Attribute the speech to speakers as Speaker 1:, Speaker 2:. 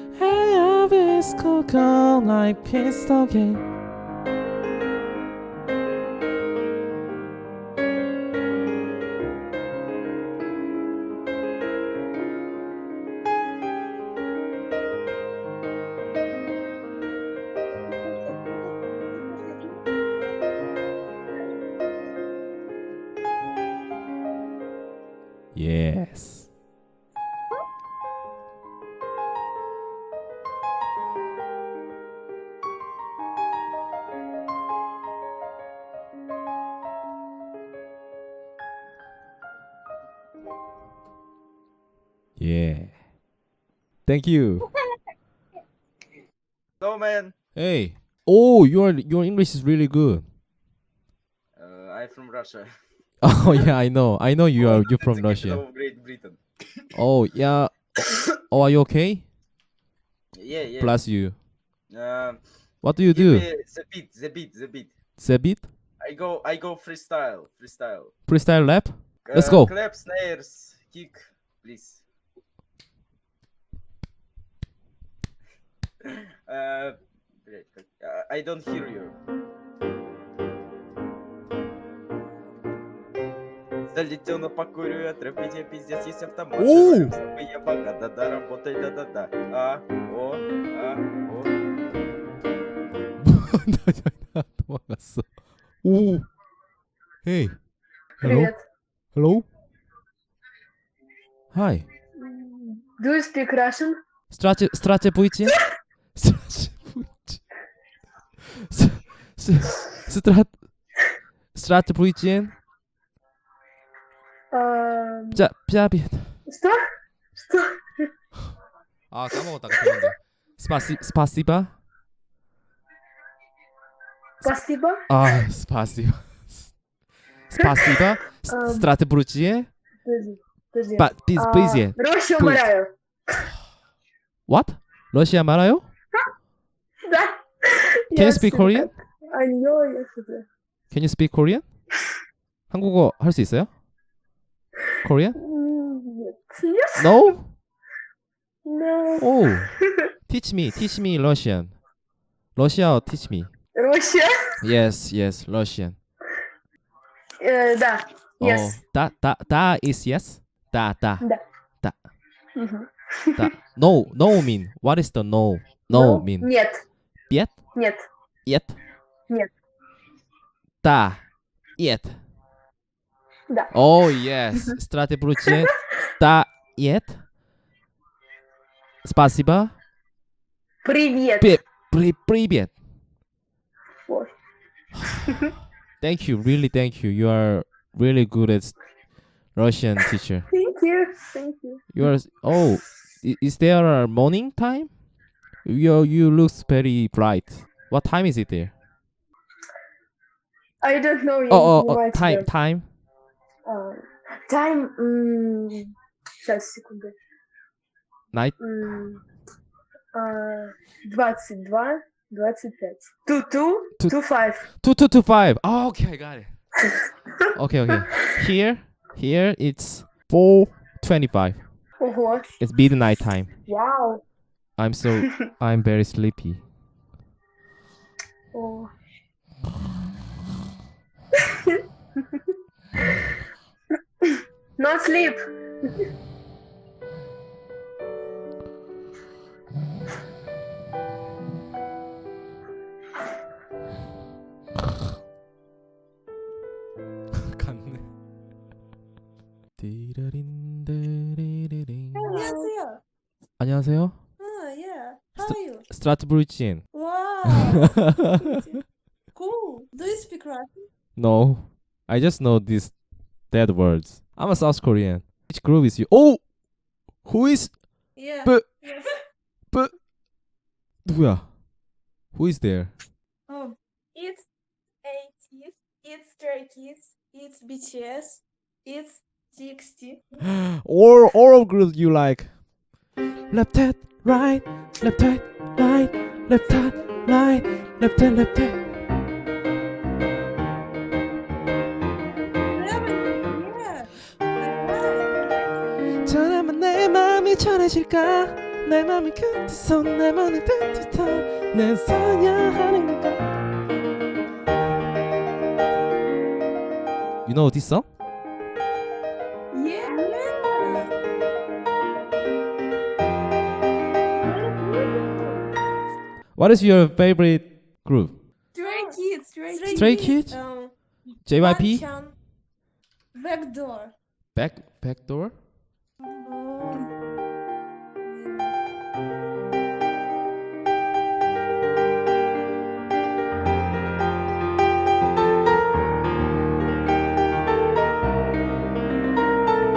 Speaker 1: Hey, I'll be school, like peace again Yeah. Thank you.
Speaker 2: No man,
Speaker 1: Hey. Oh, your your English is really good.
Speaker 2: uh, I'm from Russia.
Speaker 1: Oh yeah, I know. I know you are you from
Speaker 2: The capital
Speaker 1: Russia.
Speaker 2: of Great Britain.
Speaker 1: Oh yeah. Oh, are you okay?
Speaker 2: Yeah, yeah.
Speaker 1: Bless you.
Speaker 2: Um,
Speaker 1: What do you
Speaker 2: give
Speaker 1: do?
Speaker 2: me the beat, the beat, the beat. I go, I go freestyle, freestyle.
Speaker 1: Freestyle rap? Let's
Speaker 2: Uh,
Speaker 1: go.
Speaker 2: Clap, snares, kick, please. Э, Блять, как... Э, I don't hear you. Залетел на покурю, отрубить я пиздец, есть автомат. Я бога, да-да, работай, да-да-да. А, о, а, о.
Speaker 1: У. Эй. Привет. Hello? Hi.
Speaker 3: Do you speak Russian?
Speaker 1: Страте, страте пойти? Strat... Stratpolitjen?
Speaker 3: Um...
Speaker 1: Pja, pjabi.
Speaker 3: Šta? Šta?
Speaker 1: 아 까먹었다 그런데 스파시 스파시바
Speaker 3: 스파시바
Speaker 1: 아 스파시바 스파시바 스트라테 브루치에
Speaker 3: 빠 디스피지에
Speaker 1: 러시아
Speaker 3: 말아요
Speaker 1: What? 러시아 말아요? Can you speak Korean?
Speaker 3: 아니요, 예쁘죠.
Speaker 1: Can you speak Korean? 한국어 할 수 있어요? Korean?
Speaker 3: 음, yes.
Speaker 1: No?
Speaker 3: No.
Speaker 1: Oh. Teach me, teach me Russian. 러시아어 teach me.
Speaker 3: 러시아?
Speaker 1: Yes, yes, Russian.
Speaker 3: 예, 다. Yes.
Speaker 1: 어, 다, 다, 다 is yes. 다, 다.
Speaker 3: 다.
Speaker 1: 다. 다. No, no mean. What is the no? No, no mean.
Speaker 3: Нет.
Speaker 1: Нет?
Speaker 3: Нет.
Speaker 1: Нет.
Speaker 3: Нет.
Speaker 1: Да. Нет.
Speaker 3: Да.
Speaker 1: Oh, yes. Страты бручет. Да. Нет. Спасибо.
Speaker 3: Привет.
Speaker 1: Пе- при- привет. Thank you. Really, thank you. You are really good at Russian teacher.
Speaker 3: thank you. Thank you.
Speaker 1: You are. Oh, is there a morning time? You you look very bright. What time is it there?
Speaker 3: I don't know. You,
Speaker 1: oh, oh, oh time, time.
Speaker 3: Uh, time. Um, a second.
Speaker 1: Night.
Speaker 3: Um, uh, 22, 25. 2, 2,
Speaker 1: 2, 2, 5. 2-2-5 Oh, okay, I got it. okay, okay. Here, here it's 4:25.
Speaker 3: Uh-huh.
Speaker 1: the night time.
Speaker 3: Wow.
Speaker 1: I'm so I'm very sleepy.
Speaker 3: Oh. No sleep.
Speaker 1: 갔네. 띠라린데리리링.
Speaker 4: 안녕하세요.
Speaker 1: 안녕하세요.
Speaker 4: Uh, yeah. How are you?
Speaker 1: 스트라트브리치엔. No, I just know these dead words. I'm a South Korean. Which group is you? Oh, who is?
Speaker 4: Yeah.
Speaker 1: But, but. Who is there?
Speaker 4: Oh, it's eighties. It's Turkeys. It's BTS. It's TXT.
Speaker 1: or oral groups you like? Left hand, right, left hand, right, left hand, right, left hand, left hand. 사랑이 전해질까 내 맘이 곁에서 내내 사냥하는 건가
Speaker 4: 어딨어?
Speaker 1: What is your favorite group?
Speaker 4: Stray Kids. Stray, Kids.
Speaker 1: Stray Kids.
Speaker 4: Um,
Speaker 1: JYP.
Speaker 4: Backdoor.
Speaker 1: Back backdoor.
Speaker 4: Um,